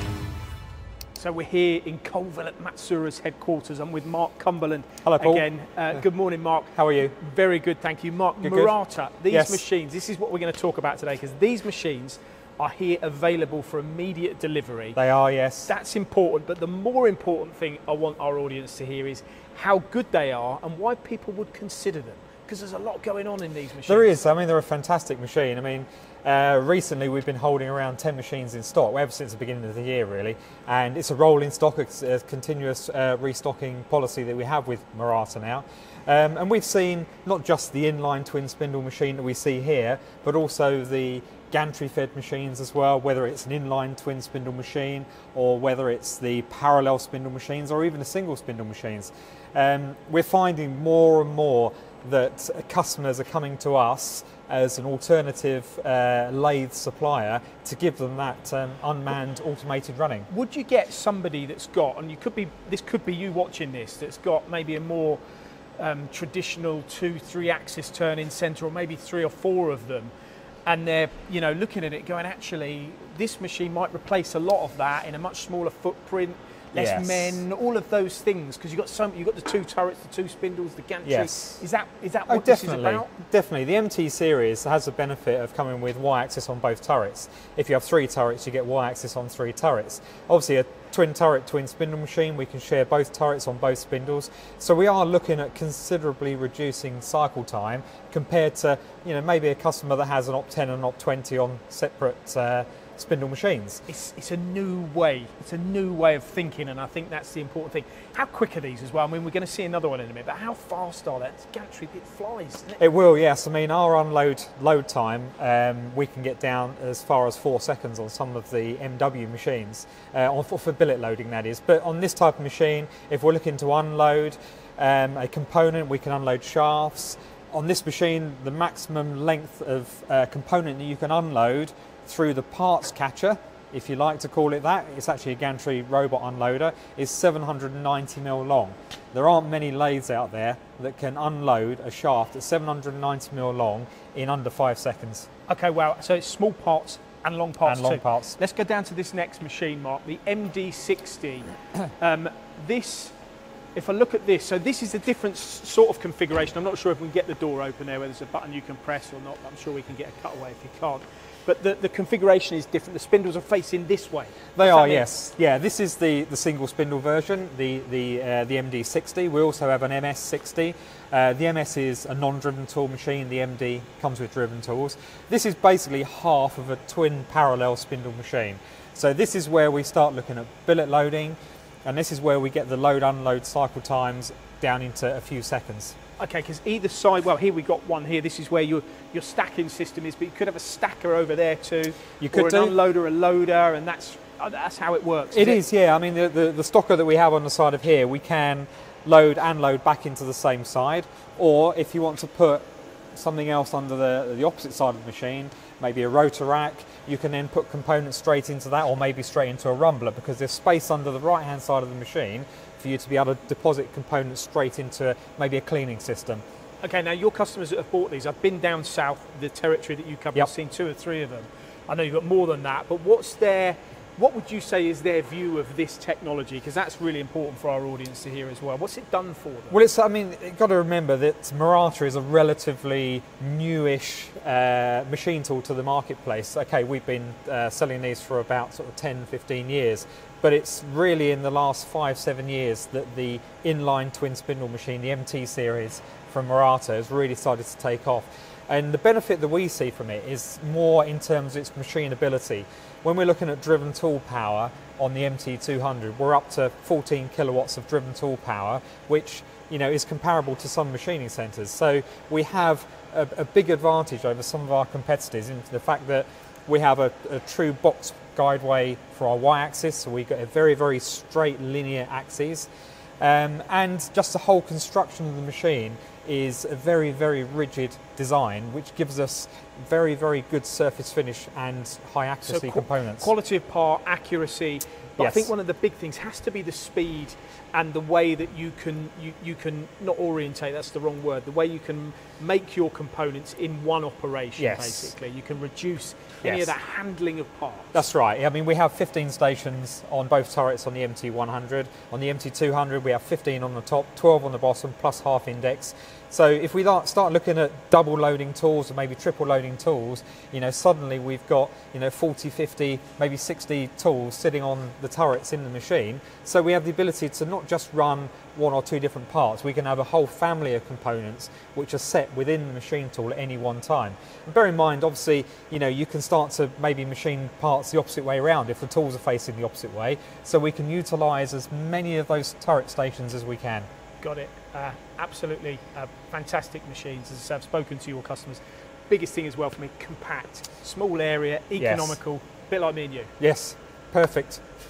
So we're here in Coalville at Matsuura's headquarters. I'm with Mark Cumberland. Hello, Paul. Again, uh, good morning, Mark. How are you? Very good, thank you. Mark, Good, good. Murata, these Yes. machines, this is what we're going to talk about today because these machines are here available for immediate delivery. They are, yes. That's important, but the more important thing I want our audience to hear is how good they are and why people would consider them. Because there's a lot going on in these machines. There is. I mean, they're a fantastic machine. I mean, uh, recently we've been holding around 10 machines in stock, ever since the beginning of the year, really. And it's a rolling stock, a continuous uh, restocking policy that we have with Murata now. Um, and we've seen not just the inline twin spindle machine that we see here, but also the gantry fed machines as well, whether it's an inline twin spindle machine or whether it's the parallel spindle machines or even the single spindle machines. Um, we're finding more and more that customers are coming to us as an alternative uh, lathe supplier to give them that um, unmanned automated running. would you get somebody that's got, and you could be, this could be you watching this, that's got maybe a more um, traditional two, three axis turning centre, or maybe three or four of them, and they're, you know, looking at it going, actually, this machine might replace a lot of that in a much smaller footprint, less Yes. men, all of those things, because you've got so, you've got the two turrets, the two spindles, the gantry. Yes. Is that, is that Oh, what this definitely. is about? Definitely. The MT series has the benefit of coming with Y axis on both turrets. If you have three turrets, you get Y axis on three turrets. Obviously, a twin turret, twin spindle machine, we can share both turrets on both spindles. So we are looking at considerably reducing cycle time compared to, you know, maybe a customer that has an op 10 and an op 20 on separate uh, spindle machines. it's, it's a new way. It's a new way of thinking, and I think that's the important thing. How quick are these as well? I mean, we're going to see another one in a minute, but how fast are they? It's gantry, it flies. It? It will, yes. I mean, our unload load time, um, we can get down as far as four seconds on some of the MW machines, uh, on, for, for billet loading, that is. But on this type of machine, if we're looking to unload um, a component, we can unload shafts. On this machine, the maximum length of uh, component that you can unload through the parts catcher, if you like to call it that, it's actually a gantry robot unloader, is 790 mil long. There aren't many lathes out there that can unload a shaft that's 790 mil long in under five seconds. Okay, wow. So it's small parts and long parts And long too. parts. Let's go down to this next machine, Mark, the MD60. um, this, if I look at this, so this is a different sort of configuration. I'm not sure if we can get the door open there, where there's a button you can press or not. but I'm sure we can get a cutaway if you can't. But the, the configuration is different. The spindles are facing this way. They are, yes. Yeah, this is the, the single spindle version, the, the, uh, the MD60. We also have an MS60. Uh, the MS is a non-driven tool machine. The MD comes with driven tools. This is basically half of a twin parallel spindle machine. So this is where we start looking at billet loading, and this is where we get the load unload cycle times down into a few seconds. Okay, because either side, well, here we got one here. This is where your your stacking system is, but you could have a stacker over there too. You could or do. an unloader, a loader, and that's uh, that's how it works. It is, yeah. I mean, the, the, the stocker that we have on the side of here, we can load and load back into the same side. Or if you want to put something else under the, the opposite side of the machine, maybe a rotor rack, you can then put components straight into that or maybe straight into a rumbler because there's space under the right hand side of the machine for you to be able to deposit components straight into maybe a cleaning system. Okay, now your customers that have bought these, I've been down south, the territory that you cover, Yep. I've seen two or three of them. I know you've got more than that, but what's their, what would you say is their view of this technology? Because that's really important for our audience to hear as well. What's it done for them? Well, it's. I mean, you've got to remember that Murata is a relatively newish uh, machine tool to the marketplace. Okay, we've been uh, selling these for about sort of 10, 15 years, but it's really in the last five, seven years that the inline twin spindle machine, the MT series from Murata, has really started to take off. And the benefit that we see from it is more in terms of its machinability. When we're looking at driven tool power on the MT200, we're up to 14 kilowatts of driven tool power, which you know is comparable to some machining centres. So we have a, a big advantage over some of our competitors in the fact that we have a, a true box guideway for our y-axis, so we've got a very very straight linear axis, um, and just the whole construction of the machine is a very very rigid design, which gives us very, very good surface finish and high accuracy qu- components. Quality of part, accuracy. But I think one of the big things has to be the speed and the way that you can you, you can not orientate. That's the wrong word. The way you can make your components in one operation. Yes. Basically, you can reduce any Yes. of that handling of parts. That's right. I mean, we have 15 stations on both turrets on the MT100. On the MT200, we have 15 on the top, 12 on the bottom, plus half index. So if we start looking at double loading tools or maybe triple loading tools, you know, suddenly we've got, you know, 40, 50, maybe 60 tools sitting on the turrets in the machine. So we have the ability to not just run one or two different parts, we can have a whole family of components which are set within the machine tool at any one time. And bear in mind, obviously, you know, you can start to maybe machine parts the opposite way around if the tools are facing the opposite way. So we can utilise as many of those turret stations as we can. Got it. Uh, absolutely uh, fantastic machines. As I've spoken to your customers. Biggest thing as well for me, compact, small area, economical, a bit like me and you. Yes, perfect.